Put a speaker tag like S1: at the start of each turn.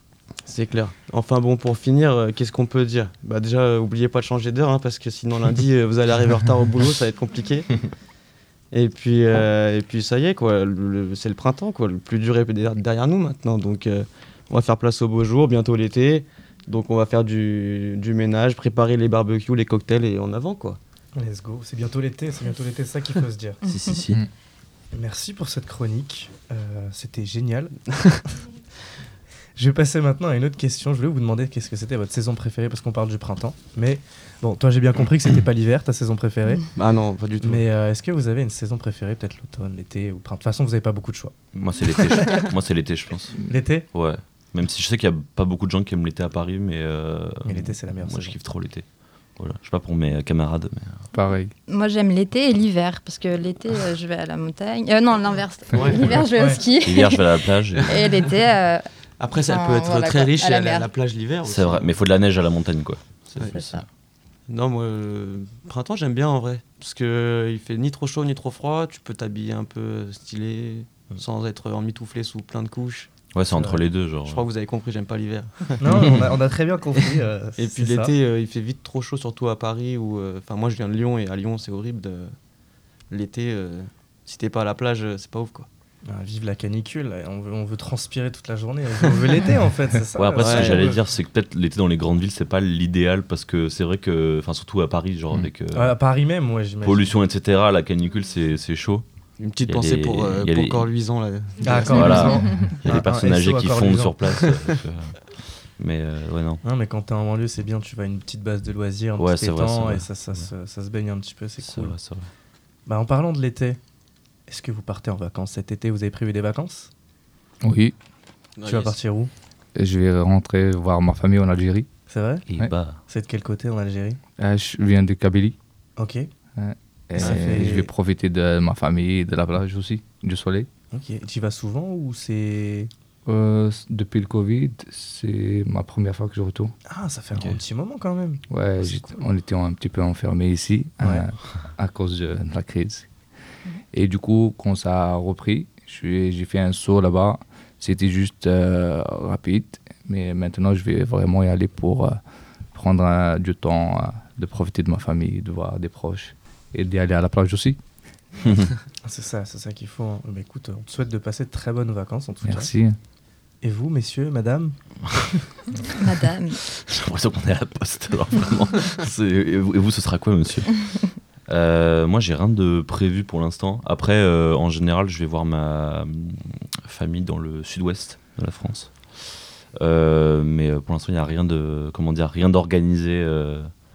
S1: c'est clair. Enfin bon, pour finir, euh, qu'est-ce qu'on peut dire? Bah déjà, euh, oubliez pas de changer d'heure, hein, parce que sinon lundi, euh, vous allez arriver en retard au boulot, ça va être compliqué. Et puis, euh, et puis ça y est, quoi. le- le- c'est le printemps, quoi. Le plus dur est derrière- derrière nous maintenant. Donc, euh, on va faire place au beau jour, bientôt l'été. Donc, on va faire du, du ménage, préparer les barbecues, les cocktails et en avant, quoi.
S2: Let's go. C'est bientôt l'été, c'est bientôt l'été, c'est ça qu'il faut se dire.
S3: Si, si, si.
S2: Merci pour cette chronique. Euh, C'était génial. Je vais passer maintenant à une autre question. Je voulais vous demander qu'est-ce que c'était votre saison préférée parce qu'on parle du printemps. Mais bon, toi j'ai bien compris que c'était pas l'hiver ta saison préférée.
S1: Ah non, pas du tout.
S2: Mais euh, est-ce que vous avez une saison préférée, peut-être l'automne, l'été ou le printemps? De toute façon, vous avez pas beaucoup de choix.
S3: Moi, c'est l'été. je- Moi, c'est l'été, je pense.
S2: L'été?
S3: Ouais. Même si je sais qu'il y a pas beaucoup de gens qui aiment l'été à Paris, mais. euh,
S2: Mais l'été, c'est la meilleure
S3: Moi, je kiffe trop l'été. Voilà. Je sais pas pour mes camarades, mais.
S4: Pareil.
S5: Moi, j'aime l'été et l'hiver, parce que l'été, euh, je vais à la montagne. Euh, non, l'inverse.
S1: Ouais.
S5: L'hiver, je vais
S2: Ouais.
S5: au ski.
S3: L'hiver, je vais à la plage. et-
S5: Et l'été, euh,
S1: Après, ça
S5: Ah,
S1: peut être
S5: voilà,
S1: très riche
S5: À
S1: et
S5: la
S1: aller à la plage l'hiver.
S3: C'est vrai, mais il faut de la neige à la montagne, quoi. C'est
S5: ça.
S1: Non, moi, euh, printemps, j'aime bien en vrai. Parce que euh, il fait ni trop chaud ni trop froid. Tu peux t'habiller un peu stylé, sans être emmitouflé sous plein de couches.
S3: Ouais, c'est entre
S2: vrai.
S3: les deux, genre.
S1: Je crois que vous avez compris, j'aime pas l'hiver.
S2: Non, on a, on a très bien compris. euh,
S1: Et puis l'été, euh, il fait vite trop chaud, surtout à Paris. Où, euh, Enfin, moi, je viens de Lyon et à Lyon, c'est horrible. de- L'été, euh, si t'es pas à la plage, euh, c'est pas ouf quoi.
S2: Ah, vive la canicule. On veut, on veut transpirer toute la journée. On veut l'été en fait, c'est ça.
S3: Ouais, après, ce que
S1: Ouais.
S3: j'allais dire, c'est que peut-être l'été dans les grandes villes, c'est pas l'idéal parce que c'est vrai que. Enfin, surtout à Paris, genre
S4: Mm.
S3: avec. euh,
S2: Ouais, à Paris même, j'imagine.
S3: pollution, etc., la canicule, c'est c'est chaud.
S1: Une petite pensée
S3: les-
S1: pour, euh, pour
S3: les-
S1: Corps Luisant. Là.
S2: Ah,
S3: Voilà. Il y a des personnes
S2: un
S3: âgées qui fondent
S2: luisant.
S3: sur place. euh, mais euh, ouais, non.
S2: Non, mais quand t'es en banlieue, c'est bien, tu vas à une petite base de loisirs, un
S3: Ouais,
S2: petit étang,
S3: vrai.
S2: et ça, ça, se- ça se baigne un petit peu, c'est cool.
S3: vrai, c'est vrai.
S2: Bah, en parlant de l'été, est-ce que vous partez en vacances cet été? Vous avez prévu des vacances?
S4: Oui.
S2: Tu vas partir où?
S4: Et je vais rentrer voir ma famille en Algérie.
S2: C'est vrai?
S4: Ouais.
S3: bah.
S2: C'est de quel côté en Algérie?
S4: Euh, je viens de Kabylie.
S2: Ok,
S4: Et
S2: Ça fait-
S4: Je vais profiter de ma famille, de la plage aussi, du soleil.
S2: ok. Tu y vas souvent ou c'est.
S4: Euh, depuis le Covid, c'est ma première fois que je retourne.
S2: Ah, ça fait un petit moment quand même.
S4: Ouais,
S2: cool.
S4: on était un petit peu enfermés ici
S2: Ouais.
S4: euh, à cause de la crise. Et du coup, quand ça a repris, j'ai fait un saut là-bas. C'était juste euh, rapide, mais maintenant je vais vraiment y aller pour euh, prendre euh, du temps, euh, de profiter de ma famille, de voir des proches et d'y aller à la plage aussi.
S2: C'est ça, c'est ça qu'il faut. hein. Bah, écoute, on te souhaite de passer de très bonnes vacances en tout
S4: Merci.
S2: cas. Et vous, messieurs, madame
S5: Madame.
S3: J'ai l'impression qu'on est à la poste. alors vraiment. C'est- Et vous, et vous, ce sera quoi, monsieur? Euh, Moi, j'ai rien de prévu pour l'instant. Après, euh, en général, je vais voir ma famille dans le sud-ouest de la France. Euh, mais pour l'instant, il n'y a rien de, comment dire, rien d'organisé.